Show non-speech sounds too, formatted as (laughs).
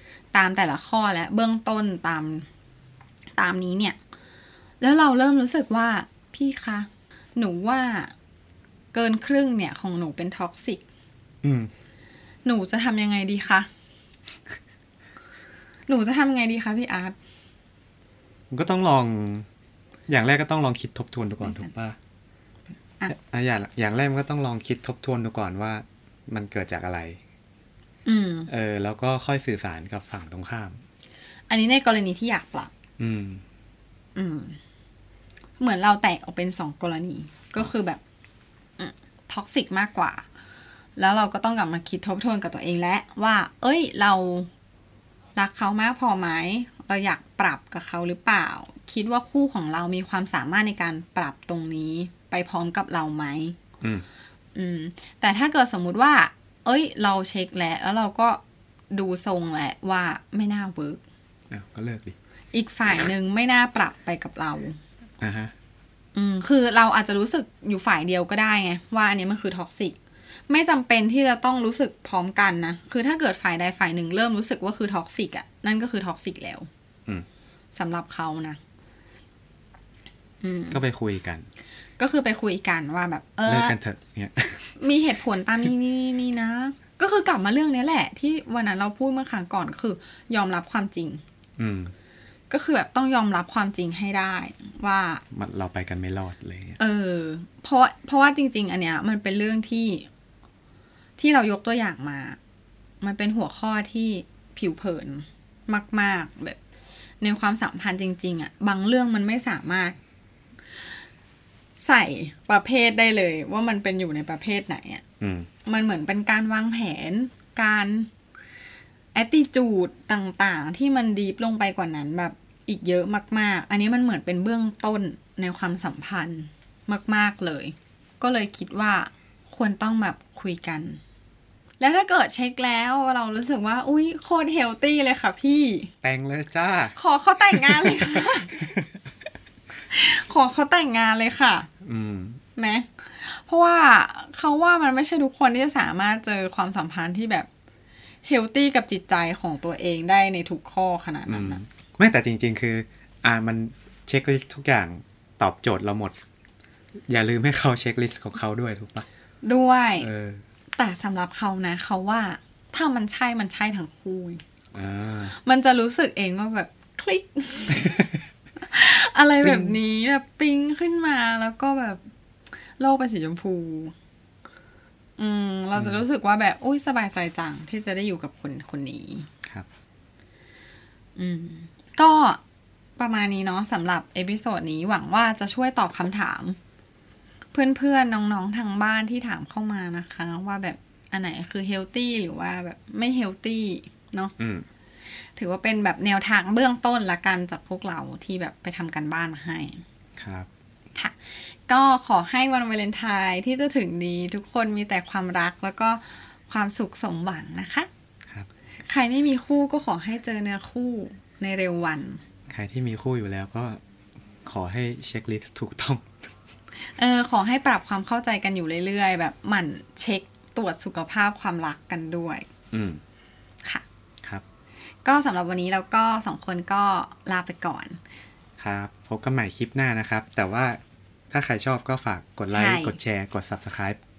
ตามแต่ละข้อและเบื้องต้นตามตามนี้เนี่ย แล้วเราเริ่มรู้สึกว่าพี่คะ หนูว่าเกินครึ่งเนี่ยของหนูเป็นท็อกซิก อืม หนูจะทำยังไงดีคะ หนูจะทำยังไงดีคะพี่อาร์ต ก็ต้องลอง อย่างแรกก็ต้องลองคิดทบทวนดูก่อน ไม่ทัน ถูกป่ะ อ่ะ อ่ะอย่างอย่างแรกมันก็ต้องลองคิดทบทวนดูก่อนว่า มันเกิดจากอะไร อืม เออ แล้วก็ค่อยสื่อสารกับฝั่งตรงข้าม อันนี้ในกรณีที่อยากปรับ อืม อืม เหมือนเราแตกออกเป็นสองกรณี ก็คือแบบท็อกซิกมากกว่า แล้วเราก็ต้องกลับมาคิดทบทวนกับตัวเองและว่า เอ้ย เรารักเขามากพอไหมเราอยากปรับกับเขาหรือเปล่า คิดว่าคู่ของเรามีความสามารถในการปรับตรงนี้ ไปพร้อมกับเราไหม อืม อืมแต่ถ้าเกิดสมมุติว่า เอ้ย เราเช็คแล้วแล้วเราก็ดูทรงแหละว่าไม่น่าเวิร์ก อ้าว ก็เลิกดิ อีกฝ่ายหนึ่งไม่น่าปรับไปกับเรา อ่ะฮะ อืมคือเราอาจจะรู้สึกอยู่ฝ่ายเดียวก็ได้ไงว่าอันเนี้ยมันคือท็อกซิกไม่จำเป็นที่จะต้องรู้สึกพร้อมกันนะ คือถ้าเกิดฝ่ายใดฝ่ายหนึ่งเริ่มรู้สึกว่าคือท็อกซิกอ่ะนั่นก็คือท็อกซิกแล้ว อืม สำหรับเขานะ อืม ก็ไปคุยกัน ก็คือไปคุยกันว่าแบบ เอ เลิก อ กันเถอะเนี่ย มีเหตุผลตามนี้นี่นี่นี่นะ ก็คือกลับมาเรื่องนี้แหละ ที่วันนั้นเราพูดเมื่อครั้งก่อนคือยอมรับความจริง อืม ก็คือแบบต้องยอมรับความจริงให้ได้ ว่า มันเราไปกันไม่รอดเลยเนี่ย เออ เพราะเพราะว่าจริง ๆ อันเนี้ย มันเป็นเรื่องที่ ที่เรายกตัวอย่างมา มันเป็นหัวข้อที่ผิวเผินมาก ๆ แบบ ในความสัมพันธ์จริง ๆอะบางเรื่องมันไม่สามารถ ใส่ประเภทได้เลย ว่ามันเป็นอยู่ในประเภทไหนอะ อืม มันเหมือนเป็นการวางแผน การ attitude ต่างๆ ที่มันดีฟลงไปกว่านั้นแบบอีกเยอะมาก ๆ อันนี้มันเหมือนเป็นเบื้องต้นในความสัมพันธ์มาก ๆ เลย ก็เลยคิดว่าควรต้องแบบคุยกัน แล้วถ้าเกิดเช็คแล้วเรารู้สึกว่า อุ๊ย โคตรเฮลตี้เลยค่ะพี่ แต่งเลยจ้า ขอเขาแต่งงานเลยค่ะ ขอเขาแต่งงานเลยค่ะ อืม ไหมเพราะว่าเขาว่ามันไม่ใช่ทุกคนที่จะสามารถเจอความสัมพันธ์ที่แบบเฮลตี้กับจิตใจของตัวเองได้ในทุกข้อขนาดนั้นนะ ไม่แต่จริง ๆ คือ อ่ามันเช็คลิสต์ทุกอย่างตอบโจทย์เราหมด อย่าลืมให้เขาเช็คลิสต์ของเขาด้วยถูกปะ ด้วย เออ แต่สำหรับเขานะเขาว่าถ้ามันใช่มันใช่ทั้งคู่ อ่า มันจะรู้สึกเองว่าแบบคลิก (laughs) อะไรแบบนี้แบบปิ๊งขึ้นมาแล้วก็แบบโลกเป็นสีชมพู อืม เราจะรู้สึกว่าแบบอุ้ยสบายใจจังที่จะได้อยู่กับคนคนนี้ ครับ อืม ก็ประมาณนี้เนาะสำหรับเอพิโซดนี้หวังว่าจะช่วยตอบคำถาม เพื่อนๆ น้องๆ ทางบ้านที่ถามเข้ามานะคะ ว่าแบบอันไหนคือเฮลตี้หรือว่าแบบไม่เฮลตี้เนาะ อืม ถือว่าเป็นแบบแนวทางเบื้องต้นละกันจากพวกเราที่แบบไปทำกันบ้านมาให้ ครับ ก็ขอให้วันวาเลนไทน์ที่จะถึงนี้ทุกคนมีแต่ความรักแล้วก็ความสุขสมหวังนะคะ ครับ ใครไม่มีคู่ก็ขอให้เจอเนื้อคู่ในเร็ววัน ใครที่มีคู่อยู่แล้วก็ขอให้เช็คลิสต์ถูกต้อง เออขอให้ปรับความเข้าใจกันอยู่เรื่อยๆ แบบหมั่นเช็คตรวจสุขภาพความรักกันด้วย อืม ค่ะ ครับ ก็สำหรับวันนี้เราก็สองคนก็ลาไปก่อน ครับ พบกันใหม่คลิปหน้านะครับ แต่ว่าถ้าใครชอบก็ฝากกดไล ใช่ ค์ กดแชร์ กด subscribe